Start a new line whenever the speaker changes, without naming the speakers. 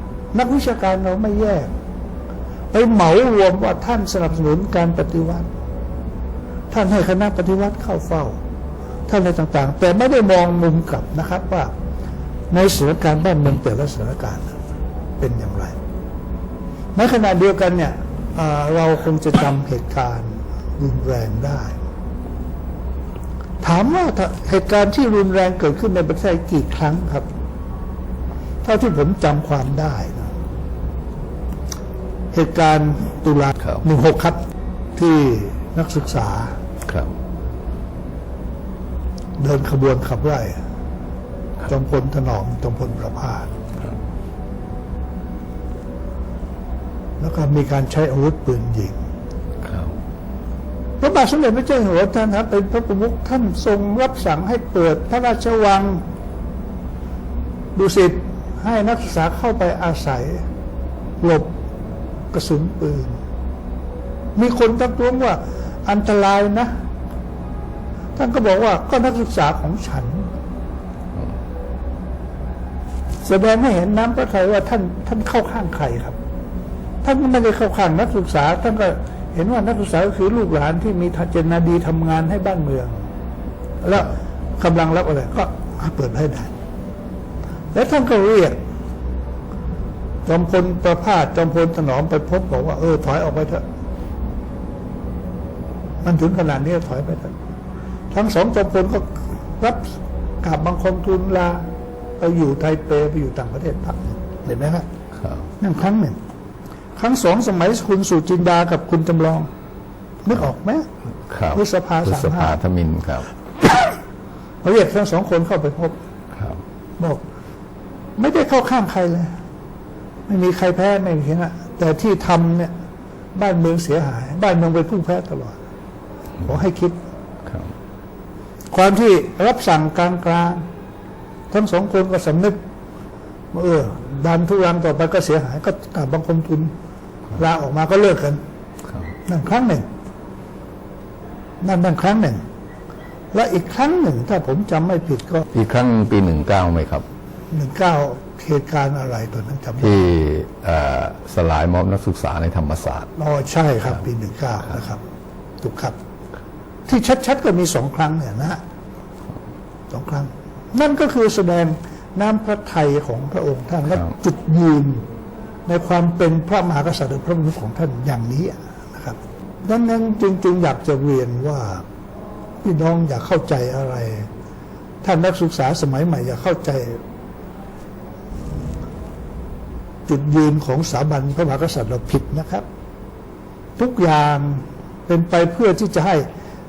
นักวิชาการเราไม่แยก ไปเหมารวมว่าท่านสนับสนุนการปฏิวัติ ท่านให้คณะปฏิวัติเข้าเฝ้า ท่านอะไรต่างๆ แต่ไม่ได้มองมุมกลับนะครับว่า ในสถานการณ์บ้านเมืองแต่ละสถานการณ์เป็นอย่างไรในขณะเดียวกันเนี่ยเราคงจะจำเหตุการณ์รุนแรงได้ ถามว่าเหตุการณ์ที่รุนแรงเกิดขึ้นในประเทศไทยกี่ครั้งครับ ท่าที่ผมจำความได้นะเหตุการณ์ตุลา
ครับ
หนึ่งหกครับ ที่นักศึกษา
ครับ
เดินขบวนขับไล่จอมพลถนอมจอมพลประพาส
ครับ
แล้วก็มีการใช้อาวุธปืนยิง
ครับ
พระบาทสมเด็จพระเจ้าอยู่หัวท่านนะเป็นพระประมุขท่านทรงรับสั่งให้เปิดพระราชวังดุสิต ให้นักศึกษาเข้าไปอาศัย หลบกระสุนปืน มีคนตักท้วงว่าอันตรายนะ ท่านก็บอกว่าก็นักศึกษาของฉัน แสดงให้เห็นน้ำพระทัยว่าท่านท่านเข้าข้างใครครับ ท่านไม่ได้เข้าข้างนักศึกษา ท่านก็เห็นว่านักศึกษาก็คือลูกหลานที่มีทัศนดีทำงานให้บ้านเมือง แล้วกำลังรับอะไรก็เปิดให้ได้ แล้วท่านก็เรียก จอมพลประพาสจอมพลถนอมไปพบบอกว่าเออถอยออกไปเถอะ มันถึงขนาดนี้ถอยไปเถอะ ทั้งสองจอมพลก็รับกราบบังคมทูลลาไปอยู่ไทเปไปอยู่ต่างประเทศพักหนึ่งเห็นไหมครับ
ครับ
นั่นครั้งหนึ่ง ครั้งสองสมัยคุณสุจินดากับคุณจำลองนึกออกไหม
ครับ
พฤษภา
พฤษภา
35
ธมินครับ
เขาเรียกทั้งสองคนเข้าไปพบ
ครับ
บอก ไม่ได้เข้าข้างใครเลย ไม่มีใครแพ้ไม่มีใครชนะแต่ที่ทำเนี่ย บ้านเมืองเสียหาย บ้านเมืองเป็นผู้แพ้ตลอดขอให้คิด
ครับ
ความที่รับสั่งกลางกลางๆทั้งสองคนก็สำนึกว่าเออดันทุรังต่อไปก็เสียหาย ก็กราบบังคมทุนลาออกมาก็เลิกกัน
ครับ
นั่นครั้งหนึ่ง นั่นนั่นครั้งหนึ่ง และอีกครั้งหนึ่ง ถ้าผมจำไม่ผิดก็
อีกครั้งปีหนึ่งเก้าไหมครับ
หนึ่งเก้าเหตุการณ์อะไรตอนนั้นจำไม่
ที่เอ่อสลายม็อบนักศึกษาในธรรมศาสตร์
อ๋อใช่ครับ ปีหนึ่งเก้านะครับถูกครับ ที่ชัดๆก็มีสองครั้งเนี่ยนะฮะสองครั้ง นั่นก็คือแสดงน้ำพระทัยของพระองค์ท่านและ
ครับ
จุดยืนในความเป็นพระมหากษัตริย์หรือพระมุขของท่านอย่างนี้นะครับดังนั้นจึงๆ อยากจะเรียนว่าพี่น้องอยากเข้าใจอะไร ท่านนักศึกษาสมัยใหม่อยากเข้าใจ จุดยืนของสถาบันพระมหากษัตริย์เราผิดนะครับ ทุกอย่างเป็นไปเพื่อที่จะให้